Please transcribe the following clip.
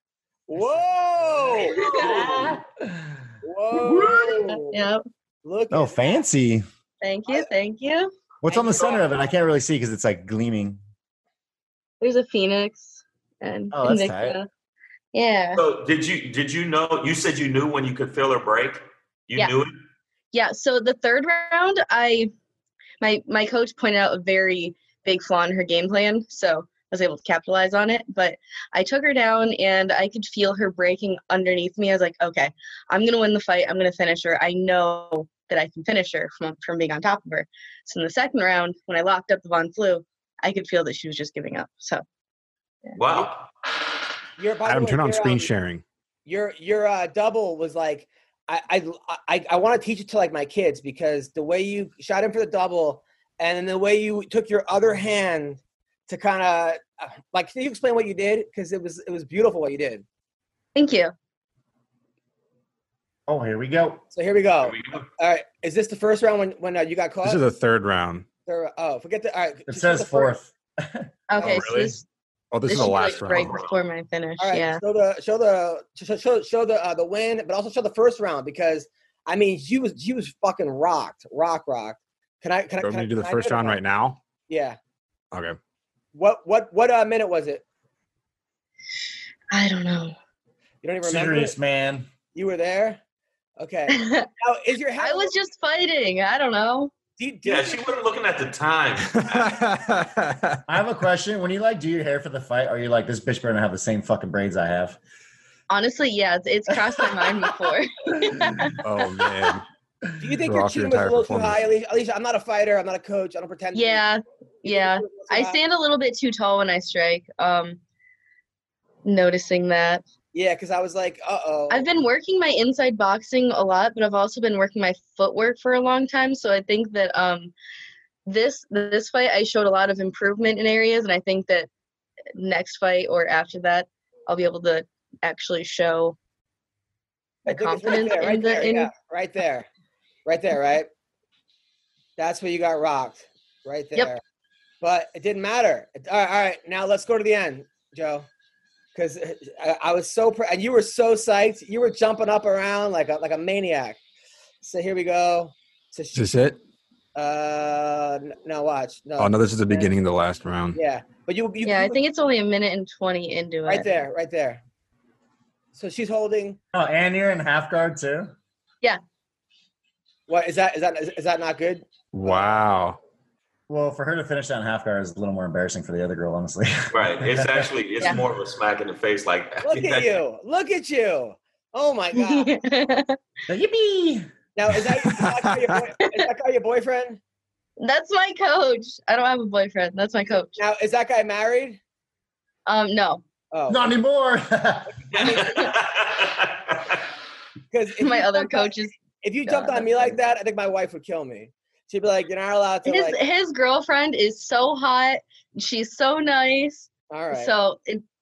Whoa! Whoa! Yep. Look. Oh, at that. fancy. Thank you. Thank you. What's on the center of it? I can't really see because it's like gleaming. There's a phoenix and Oh, that's Invicta. tight. Yeah. So did you did you know? You said you knew when you could feel her break. You Yeah. knew it. Yeah. So the third round, I my my coach pointed out a very big flaw in her game plan, so I was able to capitalize on it. But I took her down, and I could feel her breaking underneath me. I was like, okay, I'm gonna win the fight. I'm gonna finish her. I know that I can finish her from from being on top of her. So in the second round, when I locked up the Von Flu, I could feel that she was just giving up. So Wow. You're, by the Adam, way, turn on you're, screen um, sharing. Your your uh, double was like, I I I, I want to teach it to like my kids because the way you shot him for the double, and then the way you took your other hand to kind of like, can you explain what you did? Because it was it was beautiful what you did. thank you. Oh, here we go. So here we go. There we go. All right, is this the first round when when uh, you got caught? This is the third round. Or- oh, forget the. All right, It just show says the first- fourth. Okay, so really? this, Oh, this, this is the should be, last like, round. right before my finish. All right, Yeah. show the show the show show, show the uh, the win, but also show the first round because I mean she was she was fucking rocked, rock rocked. Can I can I Do you can want I me to do the can I first it or round not? right now? Yeah. Okay. What what what uh, minute was it? I don't know. You don't even remember. Serious man. You were there. Okay. I Now is your head? was just fighting. I don't know. Do, you- do you Yeah, she think- wasn't looking at the time. I have a question. When you like do your hair for the fight, are you like this bitch better not have the same fucking braids I have? Honestly, yeah, it's, it's crossed my mind before. oh man. do you think Throw your off your cheating was a entire little too performance. high, Alicia? Alicia, I'm not a fighter. I'm not a coach. I don't pretend. to be. yeah, Do you think it was a yeah. little too I high? stand a little bit too tall when I strike. Um, noticing that Yeah, because I was like, uh oh. I've been working my inside boxing a lot, but I've also been working my footwork for a long time. So I think that um, this this fight I showed a lot of improvement in areas, and I think that next fight or after that, I'll be able to actually show my right confidence there, right in the there, in yeah, right there, right there, right. That's where you got rocked, right there. Yep. But it didn't matter. It- All right, all right. Now let's go to the end, Joe, because I, I was so pr- and you were so psyched. You were jumping up around like a like a maniac. So here we go. So Is she, this it? uh, n- no, watch, no, Oh no, this is the beginning of the last round. yeah. But you, you yeah, I you- think it's only a minute and twenty into it. right there, right there. So she's holding. Oh, and you're in half guard too. What is that? Is that is, is that not good? Wow. Well, for her to finish that in half guard is a little more embarrassing for the other girl, honestly. Right. It's actually it's Yeah. more of a smack in the face. Like Look at you! Look at you! Oh my god! The yippee. Now is that, is that, guy, your boy, is that guy your boyfriend? That's my coach. I don't have a boyfriend. That's my coach. Now is that guy married? Um, no, Oh, Not anymore. because my other coach is If you No, jumped on that's me like fine. that, I think my wife would kill me. She'd be like, "You're not allowed to." his. Like, His girlfriend is so hot. She's so nice. all right, So it,